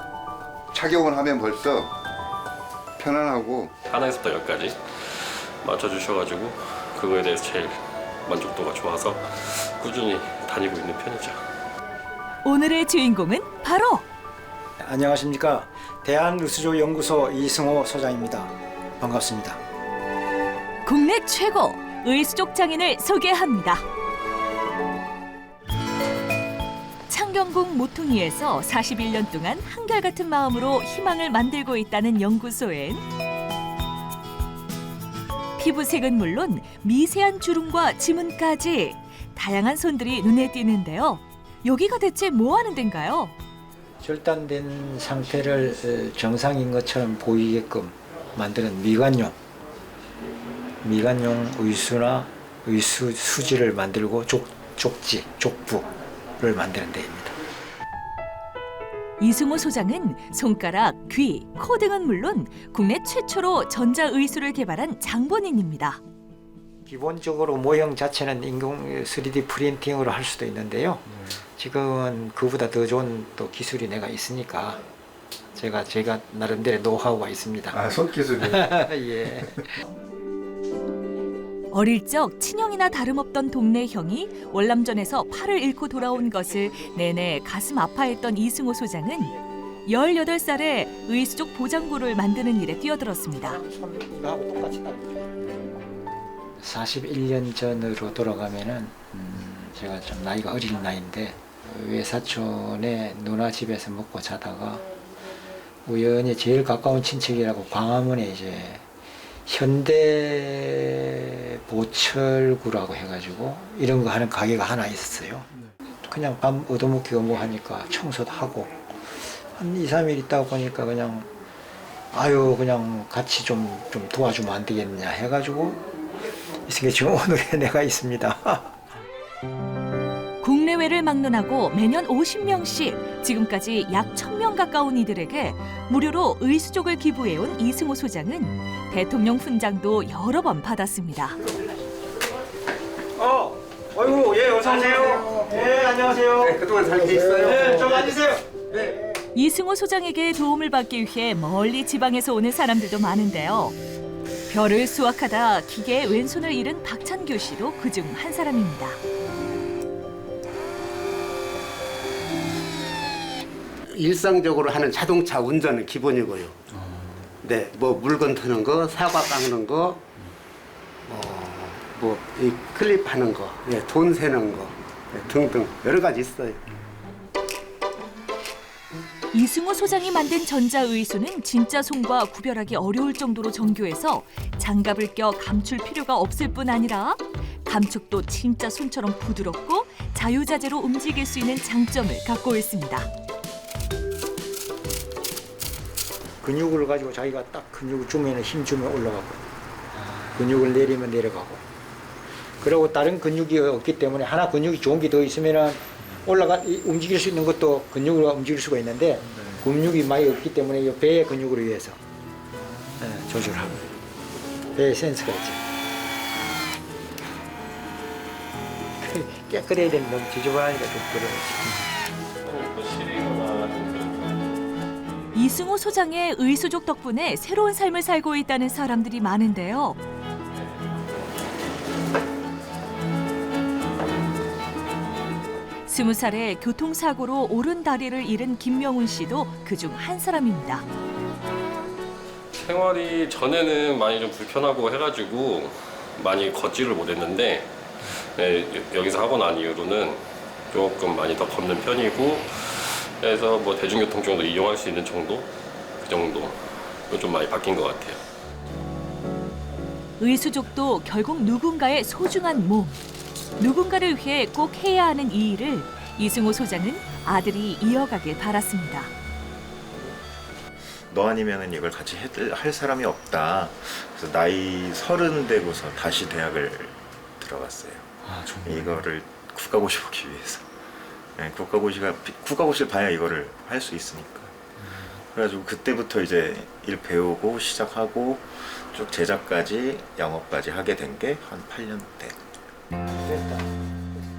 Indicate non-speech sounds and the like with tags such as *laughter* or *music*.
착용을 하면 벌써 편안하고 하나에서부터 열까지 맞춰주셔가지고 그거에 대해서 제일 만족도가 좋아서 꾸준히 다니고 있는 편이죠. 오늘의 주인공은 바로 안녕하십니까 대한의수조 연구소 이승호 소장입니다. 반갑습니다. 국내 최고 의수족 장인을 소개합니다. 창경궁 모퉁이에서 41년 동안 한결같은 마음으로 희망을 만들고 있다는 연구소엔 피부색은 물론 미세한 주름과 지문까지 다양한 손들이 눈에 띄는데요. 여기가 대체 뭐 하는 데인가요? 절단된 상태를 어, 정상인 것처럼 보이게끔 만드는 미관용 미관용 의수나 의수 수지를 만들고 족, 족지, 족부를 만드는 데입니다. 이승호 소장은 손가락, 귀, 코 등은 물론 국내 최초로 전자의수를 개발한 장본인입니다. 기본적으로 모형 자체는 인공 3D 프린팅으로 할 수도 있는데요. 지금은 그보다 더 좋은 또 기술이 내가 있으니까 제가 제가 나름대로 노하우가 있습니다. 아 손기술이 *laughs* 예. 어릴 적 친형이나 다름없던 동네 형이 월남전에서 팔을 잃고 돌아온 것을 내내 가슴 아파했던 이승호 소장은 18살에 의수족 보장구를 만드는 일에 뛰어들었습니다. 41년 전으로 돌아가면은 음, 제가 좀 나이가 어린 나이인데 외사촌에 누나 집에서 먹고 자다가 우연히 제일 가까운 친척이라고 광화문에 이제 현대 보철구라고 해가지고 이런 거 하는 가게가 하나 있었어요. 그냥 밤 얻어먹기가 뭐 하니까 청소도 하고 한 2, 3일 있다 보니까 그냥 아유 그냥 같이 좀, 좀 도와주면 안 되겠냐 해가지고 있으니까 지금 *laughs* 오늘에 내가 있습니다. *laughs* 국내외를 막론하고 매년 50명씩 지금까지 약 1000명 가까운 이들에게 무료로 의수족을 기부해온 이승호 소장은 대통령 훈장도 여러 번 받았습니다. 어, 어이구, 예, 어서 오세요. 예, 안녕하세요. 네, 그동안 잘 계셨어요? 네, 좀 앉으세요. 이승호 소장에게 도움을 받기 위해 멀리 지방에서 오는 사람들도 많은데요. 별을 수확하다 기계에 왼손을 잃은 박찬규 씨도 그중 한 사람입니다. 일상적으로 하는 자동차 운전은 기본이고요. 네, 뭐 물건 트는 거, 사과 깎는 거, 어, 뭐이 클립 하는 거, 예, 돈 세는 거 예, 등등 여러 가지 있어요. 이승호 소장이 만든 전자의수는 진짜 손과 구별하기 어려울 정도로 정교해서 장갑을 껴 감출 필요가 없을 뿐 아니라 감촉도 진짜 손처럼 부드럽고 자유자재로 움직일 수 있는 장점을 갖고 있습니다. 근육을 가지고 자기가 딱 근육을 주면 힘 주면 올라가고 근육을 내리면 내려가고 그리고 다른 근육이 없기 때문에 하나 근육이 좋은 게 더 있으면은 올라가 이- 움직일 수 있는 것도 근육으로 움직일 수가 있는데 근육이 많이 없기 때문에 이 배의 근육으로 위해서 예, 조절하고 배에 센스가 있죠. *laughs* 깨끗해야 되는데 너무 지저분하니까 좀 그러지. 이승호 소장의 의수족 덕분에 새로운 삶을 살고 있다는 사람들이 많은데요. 스무 살에 교통사고로 오른 다리를 잃은 김명훈 씨도 그중 한 사람입니다. 생활이 전에는 많이 좀 불편하고 해가지고 많이 걷지를 못했는데 네, 여- 여기서 하고 난 이후로는 조금 많이 더 걷는 편이고 그래서 뭐 대중교통 정도 이용할 수 있는 정도 그 정도 좀 많이 바뀐 것 같아요. 의수족도 결국 누군가의 소중한 몸. 누군가를 위해 꼭 해야 하는 이 일을 이승호 소장은 아들이 이어가길 바랐습니다. 너 아니면은 이걸 같이 해- 할 사람이 없다. 그래서 나이 서른 되고서 다시 대학을 들어갔어요. 이거를 국가고시 보기 위해서. 네, 국가고시가 국가고시를 봐야 이거를 할 수 있으니까. 그래가지고 그때부터 이제 일 배우고 시작하고 쭉 제작까지 영업까지 하게 된 게 한 8년 대.